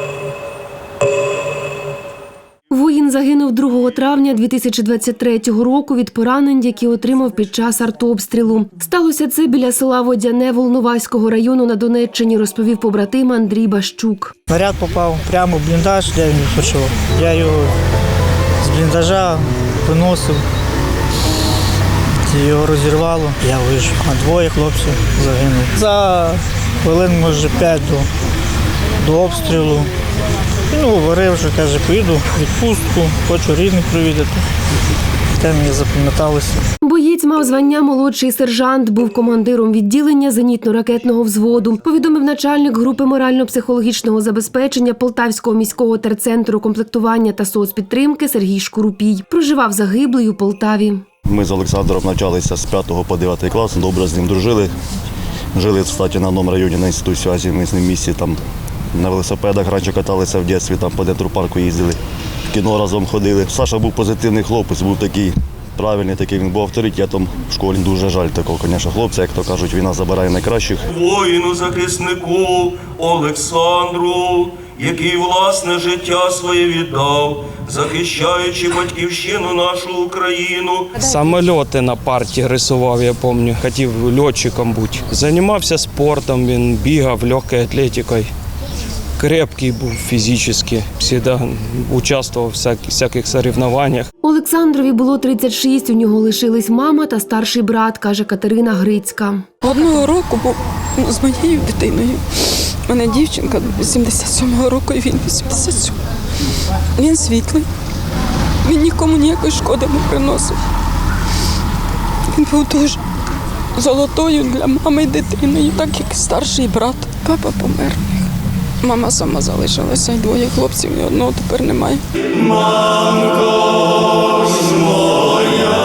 Загинув 2 травня 2023 року від поранень, які отримав під час артобстрілу. Сталося це біля села Водяне Волноваського району на Донеччині, розповів побратим Андрій Бащук. Снаряд попав прямо в бліндаж, де він відпочивав. Я його з бліндажа виносив. Його розірвало, я вийшов, а двоє хлопців загинули. За хвилин, може, п'ять до, до обстрілу. Ну, говорив, що каже, поїду в відпустку, хочу рідних провідати. Те мені запам'яталося. Боєць мав звання молодший сержант, був командиром відділення зенітно-ракетного взводу. Повідомив начальник групи морально-психологічного забезпечення Полтавського міського терцентру комплектування та соцпідтримки Сергій Шкурупій. Проживав загиблий у Полтаві. Ми з Олександром навчалися з 5 по 9 клас, добре з ним дружили. Жили, кстати, на одному районі на інституті зв'язі, ми з ним в місті там на велосипедах раніше каталися в дитинстві, там по дентропарку їздили, в кіно разом ходили. Саша був позитивний хлопець, був такий правильний, такий він був авторитетом. В школі дуже жаль такого, звісно, хлопця, як то кажуть, війна забирає найкращих. воїну захиснику Олександру, який власне життя своє віддав, захищаючи батьківщину нашу Україну. Самольоти на парті рисував, я пам'ятаю. Хотів льотчиком бути. Займався спортом, він бігав легкою атлетикою. Крепкий був фізично, завжди участвував в всяких соревнованнях. Олександрові було 36, у нього лишились мама та старший брат, каже Катерина Грицька. Одного року був ну, з моєю дитиною. У мене дівчинка 87-го року і він 87. Він світлий. Він нікому ніякої шкоди не приносив. Він був дуже золотою для мами і дитиною, так як старший брат. Папа помер. Мама сама залишилася, і двоє хлопців, і одного тепер немає.